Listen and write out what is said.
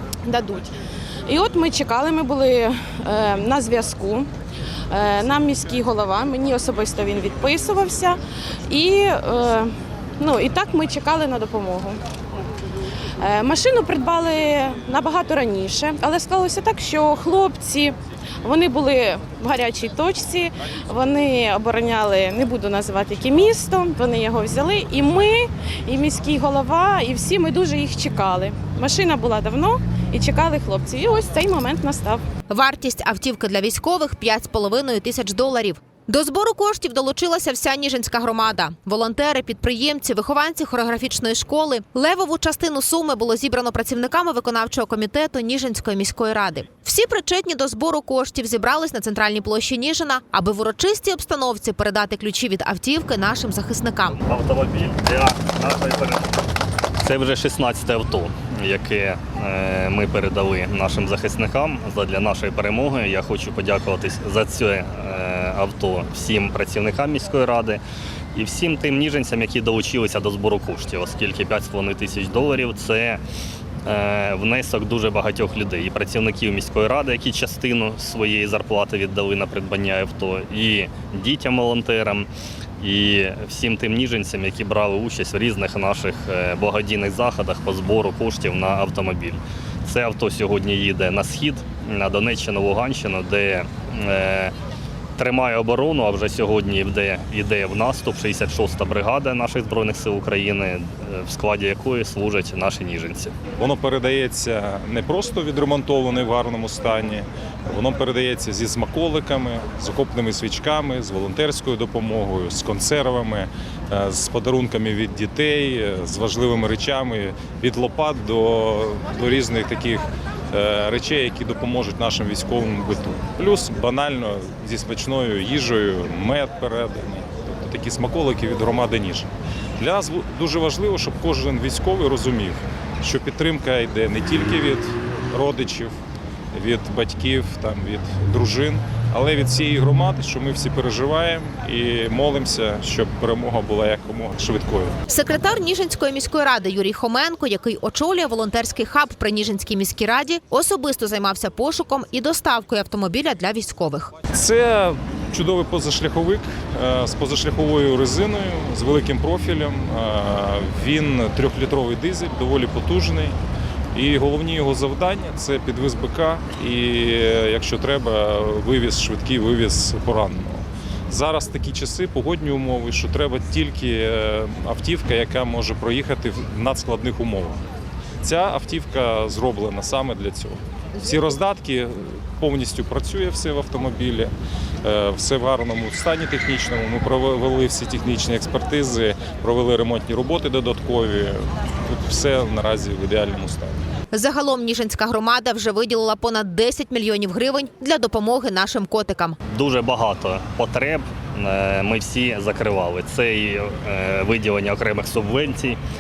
дадуть. І от ми чекали, ми були е, на зв'язку. Е, нам міський голова, мені особисто він відписувався. І, е, ну, і так ми чекали на допомогу. Е, Машину придбали набагато раніше, але склалося так, що хлопці вони були в гарячій точці, вони обороняли, не буду називати яке місто. Вони його взяли. І ми, і міський голова, і всі ми дуже їх чекали. Машина була давно і чекали хлопців. І ось цей момент настав. Вартість автівки для військових 5,5 тисяч доларів. До збору коштів долучилася вся Ніжинська громада. Волонтери, підприємці, вихованці хореографічної школи. Левову частину суми було зібрано працівниками виконавчого комітету Ніжинської міської ради. Всі причетні до збору коштів зібрались на центральній площі Ніжина, аби в урочистій обстановці передати ключі від автівки нашим захисникам. автомобіль для нашої перемоги. Це вже 16 авто, яке е, ми передали нашим захисникам для нашої перемоги. Я хочу подякуватись за це е, авто всім працівникам міської ради і всім тим ніженцям, які долучилися до збору коштів, оскільки 5,5 тисяч доларів це. е, Внесок дуже багатьох людей, і працівників міської ради, які частину своєї зарплати віддали на придбання авто, і дітям волонтерам, і всім тим ніженцям, які брали участь в різних наших е, благодійних заходах по збору коштів на автомобіль. Це авто сьогодні їде на схід, на Донеччину, Луганщину, де е, тримає оборону, а вже сьогодні йде, йде в наступ 66-та бригада наших Збройних сил України, е, в складі якої служать наші ніженці. Воно передається не просто відремонтоване в гарному стані, воно передається зі смаколиками, з окопними свічками, з волонтерською допомогою, з консервами, е, з подарунками від дітей, е, з важливими речами від лопат до, до різних таких речей, які допоможуть нашим військовим биту. Плюс банально зі смачною їжею, мед переданий, тобто такі смаколики від громади Ніж. Для нас дуже важливо, щоб кожен військовий розумів, що підтримка йде не тільки від родичів, від батьків, там, від дружин, але від всієї громади, що ми всі переживаємо і молимося, щоб перемога була якомога швидкою. Секретар Ніжинської міської ради Юрій Хоменко, який очолює волонтерський хаб при Ніжинській міській раді, особисто займався пошуком і доставкою автомобіля для військових. Це чудовий позашляховик е, з позашляховою резиною, з великим профілем. Е, Він трьохлітровий дизель, доволі потужний. І головні його завдання це підвіз БК і, якщо треба, вивіз, швидкий вивіз пораненого. Зараз такі часи, погодні умови, що треба тільки е, автівка, яка може проїхати в надскладних умовах. Ця автівка зроблена саме для цього. Всі роздатки повністю працює все в автомобілі, е, все в гарному стані технічному. Ми провели всі технічні експертизи, провели ремонтні роботи додаткові. Тут все наразі в ідеальному стані. Загалом Ніжинська громада вже виділила понад 10 мільйонів гривень для допомоги нашим котикам. Дуже багато потреб е, ми всі закривали. Це і е, виділення окремих субвенцій